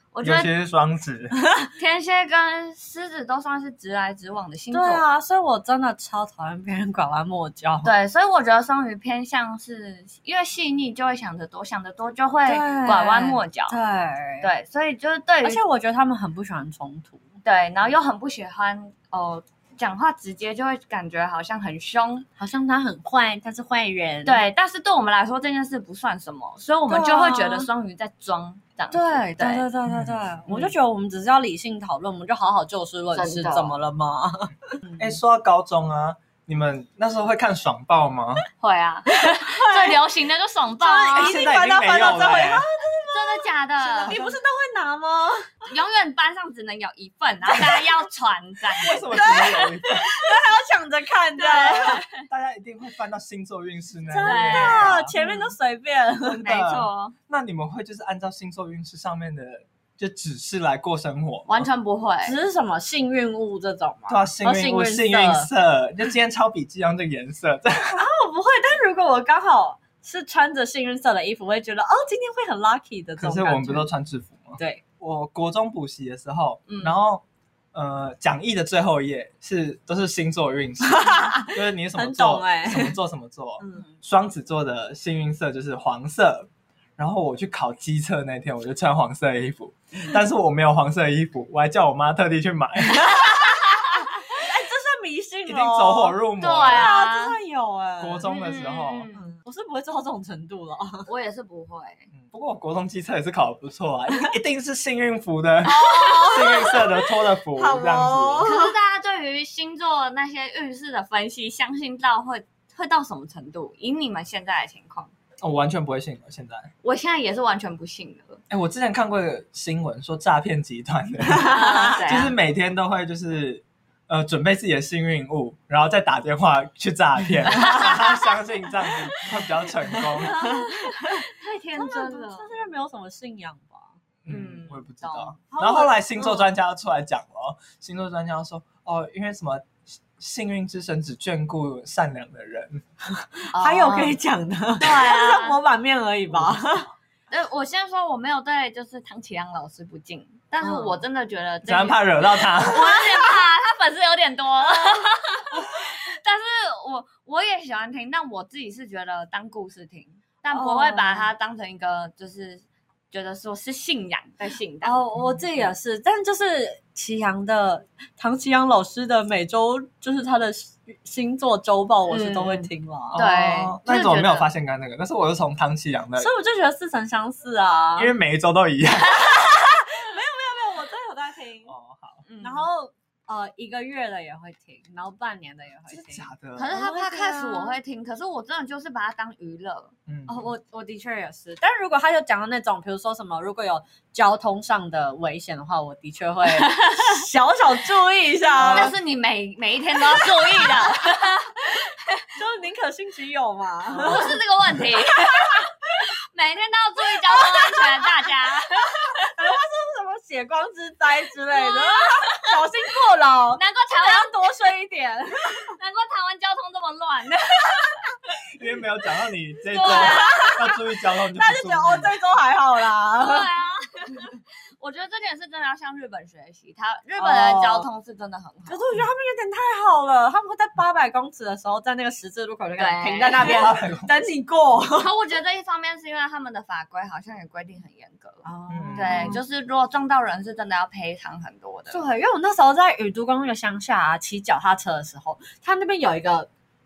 我觉尤其得是双子，天蝎跟狮子都算是直来直往的星对座。啊，所以我真的超讨厌别人拐弯抹角。对，所以我觉得双鱼偏向是因为细腻，就会想得多，想得多就会对拐弯抹角。对对，对，所以就是对于而且我觉得他们很不喜欢冲突。对，然后又很不喜欢哦，讲话直接就会感觉好像很凶。好像他很坏，他是坏人。对，但是对我们来说这件事不算什么，所以我们对就会啊觉得双鱼在装这样子。对对对对对对对，我就觉得我们只是要理性讨论，我们就好好就事论事，嗯真的怎么了吗？嗯哎、说到高中啊，你们那时候会看爽爆吗？哎会啊，最流行的就爽爆啊！就是真一定现在翻已经到没翻到有最了、后一欸。的假的你？不是都会拿吗？永远班上只能有一份，然后大家要传这样。为什么只能 有一份？要抢着看的，大家一定会翻到星座运势那真一页的，啊前面都随便。真的没。错，那你们会就是按照星座运势上面的就指示来过生活吗？完全不会。只是什么幸运物这种吗？对啊，幸哦运我幸色运色，就今天抄笔记用这个颜色， 我哦不会，但如果我刚好是穿着幸运色的衣服，我会觉得哦，今天会很 lucky 的这可种是感觉。我们不都穿制服吗？对，我国中补习的时候，嗯然后呃，讲义的最后一页是都是星 座运势，就是你什么很座懂，欸什么座什么座，嗯，双子座的幸运色就是黄色。然后我去考机测那天，我就穿黄色衣服，但是我没有黄色衣服，我还叫我妈特地去 买，哎，这算迷信已了，经走火入魔对对了。啊，这算有哎。国中的时候，嗯嗯，我是不会做到这种程度了。我也是不会。嗯不过我国中机测也是考的不错啊，一定是幸运符的，幸运色的托的福好哦这样 可子。是大家对于星座那些运势的分析，相信到会会到什么程度？以你们现在的情况，我完全不会信了，现在。我现在也是完全不信 了。哎，我之前看过一个新闻，说诈骗集团的，对就啊是每天都会就是呃准备自己的幸运物，然后再打电话去诈骗，让他相信这样子会比较成功。嗯太天他真们了他。是没有什么信仰吧？嗯嗯，我也不知道。懂然后后来星座专家出来讲了哦，星座专家说哦，因为什么幸运之神只眷顾善良的人，还有可哦以讲的，对啊这 模板面而已吧。呃，我先说我没有对就是唐启阳老师不敬，但是嗯我真的觉得这只要怕惹到他。我有点怕，他粉丝有点多。 但是我我也喜欢听，但我自己是觉得当故事听，但不会把它当成一个就是觉得说是信仰哦在信然仰。后哦我自己也是，但就是祁阳的唐祁阳老师的每周就是他的星座周报，我是都会听啦，对哦那你就是怎觉么得没有发现刚刚那个？但是我是从唐启阳那里所，以我就觉得似曾相识啊。呃因为每一周都一样。没有，我真的有在听，哦，好，嗯然后呃一个月的也会听，然后半年的也会真的听。假的？可是他我会怕这样 cast 我会听，可是我真的就是把它当娱乐。嗯哦，我我的确也是，但如果他有讲到那种，比如说什么，如果有交通上的危险的话，我的确 会小小注意一哦下，啊那是你每每一天都要注意的，就是宁可信其有嘛。哦不是这个问题。 每天都要注意交通安全，大家。 什么血光之灾之类的，啊小心过劳，难怪台还湾，要多睡一 点。难怪台湾交通这么乱。因为没有讲到你这一周对啊要注意交通，你大家就不觉得哦，注意这周还好对啦。啊， 我觉得这点是真的要向日本学习，他日本的交通是真的很好。 可是我觉得他们有点太好了，他们会在八百公尺的时候，在那个十字路口就给你对停在那边等你过。然后我觉得一方面是因为他们的法规好像也规定很严格，啊哦嗯对，就是如果撞到人是真的要赔偿很多的。对，因为我那时候在宇都公路的乡下啊，骑脚踏车的时候，它那边有一个